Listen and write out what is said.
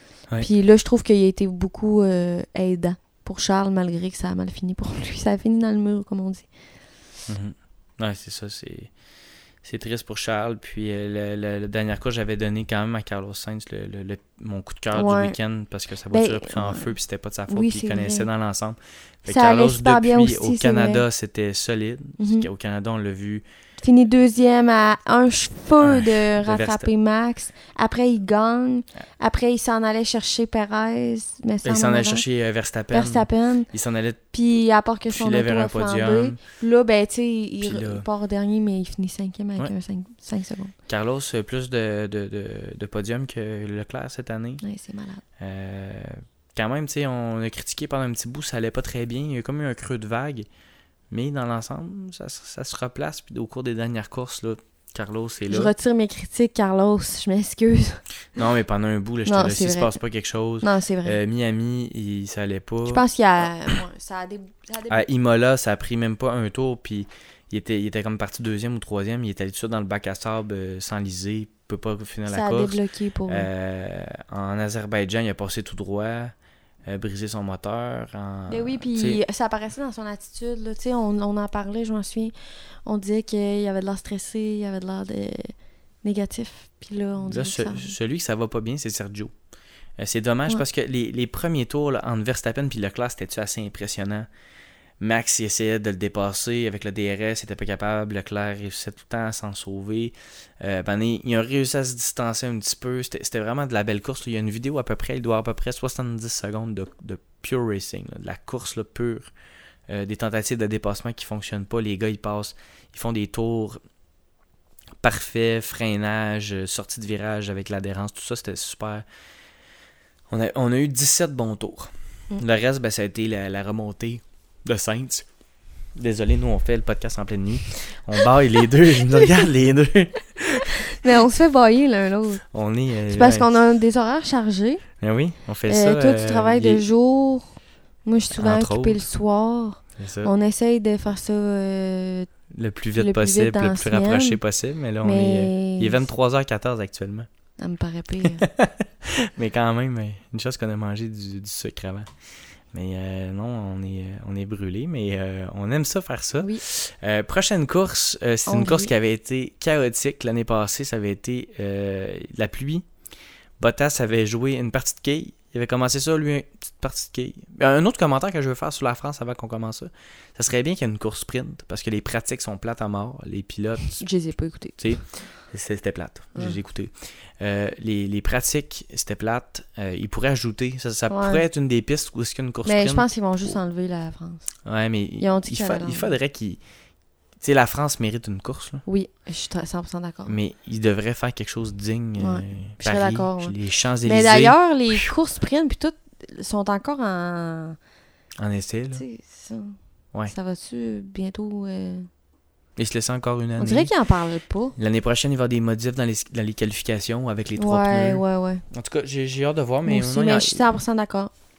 Ouais. Puis là, je trouve qu'il a été beaucoup euh, aidant pour Charles, malgré que ça a mal fini pour lui. Ça a fini dans le mur, comme on dit. Mhm. Ouais, c'est ça. C'est, c'est triste pour Charles. Puis euh, le- le- la dernière course, j'avais donné quand même à Carlos Sainz le- le- le- mon coup de cœur Ouais. du week-end parce que sa Ben, voiture a pris en ouais. feu puis c'était pas de sa faute. Oui, puis il c'est connaissait vrai. dans l'ensemble. Fait que Ça Carlos, allait super bien depuis, aussi, au c'est vrai. Canada, c'était solide. Mhm. Au Canada, on l'a vu. Finit deuxième à un cheveu Un de Ah, de rattraper Verstappen. Max. Après, il gagne. Après, il s'en allait chercher Perez. Mais Il s'en allait chercher euh, Verstappen. Verstappen. Il s'en allait Puis, à part que son auto filer vers a un flambé. podium. Là, ben, tu sais, il, Puis là- il part dernier, mais il finit cinquième avec Ouais. un 5, secondes. Carlos, euh, plus de, de, de, de podiums que Leclerc cette année. Ouais, c'est malade. Euh, quand même, tu sais, on a critiqué pendant un petit bout, ça allait pas très bien. Il y a comme eu un creux de vague. Mais dans l'ensemble, ça, se- ça se replace. Puis au cours des dernières courses, là, Carlos est là. Je retire mes critiques, Carlos. Je m'excuse. Non, mais pendant un bout, là, j'étais Non, là, c'est s'il se vrai. passe pas quelque chose. Non, c'est vrai. Euh, Miami, il, ça allait pas. Je pense qu'il y a... ouais, ça a des... ça a des- À Imola, ça a pris même pas un tour. Puis il était, il était comme parti deuxième ou troisième. Il était allé tout ça dans le bac à sable, euh, sans liser. Il peut pas finir ça la a course. débloqué pour... lui. Euh, en Azerbaïdjan, il a passé tout droit, euh, brisé son moteur. En... Ben oui, Ah, tu sais, puis ça apparaissait dans son attitude. Là, tu sais, on, on en parlait, je m'en souviens. On disait qu'il avait de l'air stressé, il avait de l'air de... négatif. Puis là, on Là, disait ce- que ça... celui que ça va pas bien, c'est Sergio. Euh, c'est dommage Ouais. parce que les, les premiers tours là, entre Verstappen et Leclerc, c'était assez impressionnant. Max il essayait de le dépasser avec le DRS, il était pas capable. Leclerc réussissait tout le temps à s'en sauver. Euh, ben, ils ils ont réussi à se distancer un petit peu. C'était c'était vraiment de la belle course. là. Il y a une vidéo à peu près, il doit avoir à peu près 70 secondes de, de pure racing, là, de la course là, pure. Euh, des tentatives de dépassement qui fonctionnent pas. Les gars, ils passent, ils font des tours parfaits, freinage, euh, sortie de virage avec l'adhérence, tout ça, c'était super. On a, on a eu 17 bons tours. Mm. Le reste, ben, ça a été la, la remontée de Saints. Désolé, nous, on fait le podcast en pleine nuit. On baille les deux, ils nous regardent les deux. Mais on se fait bailler l'un l'autre. On est. euh, C'est parce ouais. qu'on a des horaires chargés. Ben oui, on fait Euh, ça. toi, euh, tu travailles les- de jour. Moi, je suis souvent Entre occupée le autres. Euh. soir. c'est ça. On essaye de faire ça, euh, Le plus vite le plus vite possible, dans le la plus semaine. rapproché possible. Mais là, on est. euh, mais... Il est 23h14 actuellement. Ça me paraît pire. Mais quand même, euh, une chose qu'on a mangé du, du sucre avant. Mais euh, non, on est, on est brûlé, mais euh, on aime ça faire ça. Oui. Euh, prochaine course, euh, c'est une Hongrie. course qui avait été chaotique l'année passée. Ça avait été euh, la pluie. Bottas avait joué une partie de quille. Il avait commencé ça, lui, une petite partie de quille. Euh, Un autre commentaire que je veux faire sur la France avant qu'on commence ça, ça serait bien qu'il y ait une course sprint parce que les pratiques sont plates à mort. Les pilotes, Je les ai pas écoutés. c'était plate. J'ai Ouais. écouté. Euh, les, les pratiques, c'était plate. Euh, ils pourraient ajouter. Ça, ça Ouais. pourrait être une des pistes où est-ce qu'une course Mais sprint. je pense qu'ils vont juste enlever la France. Ouais, mais Ils ont dit il, qu'il y fa- avait il l'ordre. faudrait qu'ils. Tu sais, la France mérite une course, là. Oui, je suis très- 100% d'accord. Mais ils devraient faire quelque chose de digne. euh, Ah. Ouais, je serais Paris, d'accord, puis ouais. Les Mais Champs-Élysées d'ailleurs, les courses sprint puis tout sont encore en. en essai. Là. Tu sais, ça, Ouais. ça va-tu bientôt. euh, Ils se laissent encore une On dirait année. qu'ils en parlent pas. L'année prochaine, il va y avoir des modifs dans les, dans les qualifications avec les trois ouais, pneus. ouais, ouais. En tout cas, j'ai j'ai hâte de voir, Mais, mais, aussi, maintenant, il y mais a- je suis 100% d'accord.